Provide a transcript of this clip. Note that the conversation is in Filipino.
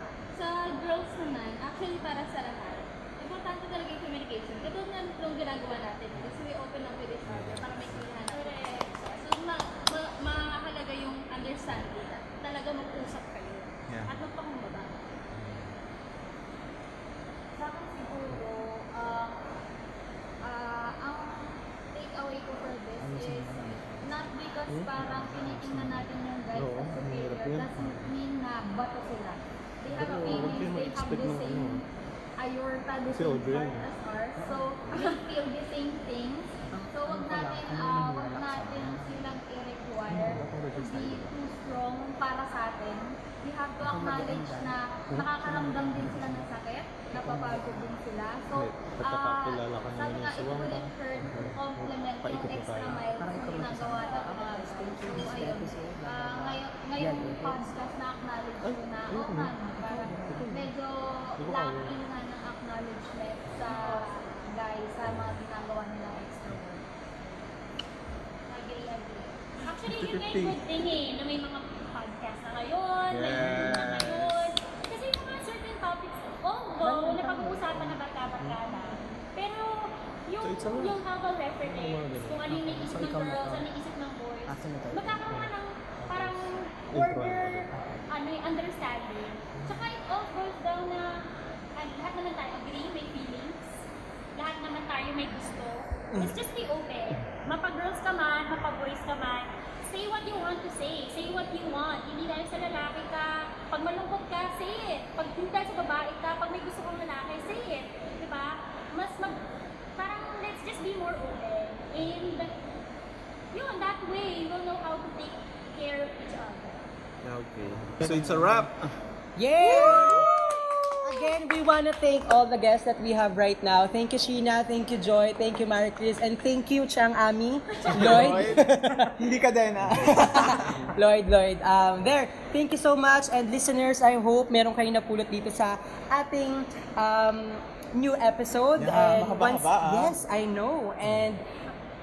sa girls naman, actually para sa lahat, importante talaga yung communication. Katulad nga nung ginagawa natin, kasi we open up with each other para may kulihan. So, ma ma- mahalaga yung understanding na talaga mag-usap kayo. Yeah. At magpakumbaba. Sa akin siguro, ah, ah, ang takeaway ko for this is not because parang tinitingnan natin yung guys as superior doesn't mean na bato sila. They have feelings, they have the same ayorta, the same heart as ours. So, they feel the same things. So, wag natin, ah, wag natin silang i-require to be too strong para sa atin. We have to acknowledge na nakakaramdam din sila ng sakit, napapagod din sila. So, ah, sabi nga, it wouldn't hurt to complement yung extra mile na ginagawa ng mga guys. So, ayun. Ah, ngayon, ngayong podcast na-acknowledge ko na, oh man, parang medyo lacking na ng acknowledgement sa guys sa mga ginagawa nila extra work. Agree, agree. Actually, yun nga yung good thing eh, na may mga podcast na ngayon, may Yes. mga ngayon. Kasi yung mga certain topics, although napag-uusapan na bata-bata na, pero yung, yung habang reference, kung ano yung naisip ng girls, ano yung isip ng boys, magkakaroon ka ng parang order, ano yung understanding. Tsaka it all goes down na ah, lahat naman tayo agree, may feelings. Lahat naman tayo may gusto. Let's just be open. Mapag-girls ka man, mapag-boys ka man, say what you want to say. Say what you want. Hindi dahil sa lalaki ka. Pag malungkot ka, say it. Pag hindi dahil sa babae ka, pag may gusto kang lalaki, say it. Di ba? Mas mag... Parang let's just be more open. And yun, that way, we'll know how to take care of each other. So it's a wrap. Yeah! Again, we want to thank all the guests that we have right now. Thank you, Sheena. Thank you, Joy. Thank you, Mary Chris. And thank you, Chang Ami. Lloyd. Hindi ka din ah. Lloyd, Lloyd. Um, there, thank you so much. And listeners, I hope meron kayong napulot dito sa ating um, new episode. Yeah, And mahaba-haba, once- ah. Yes, I know. And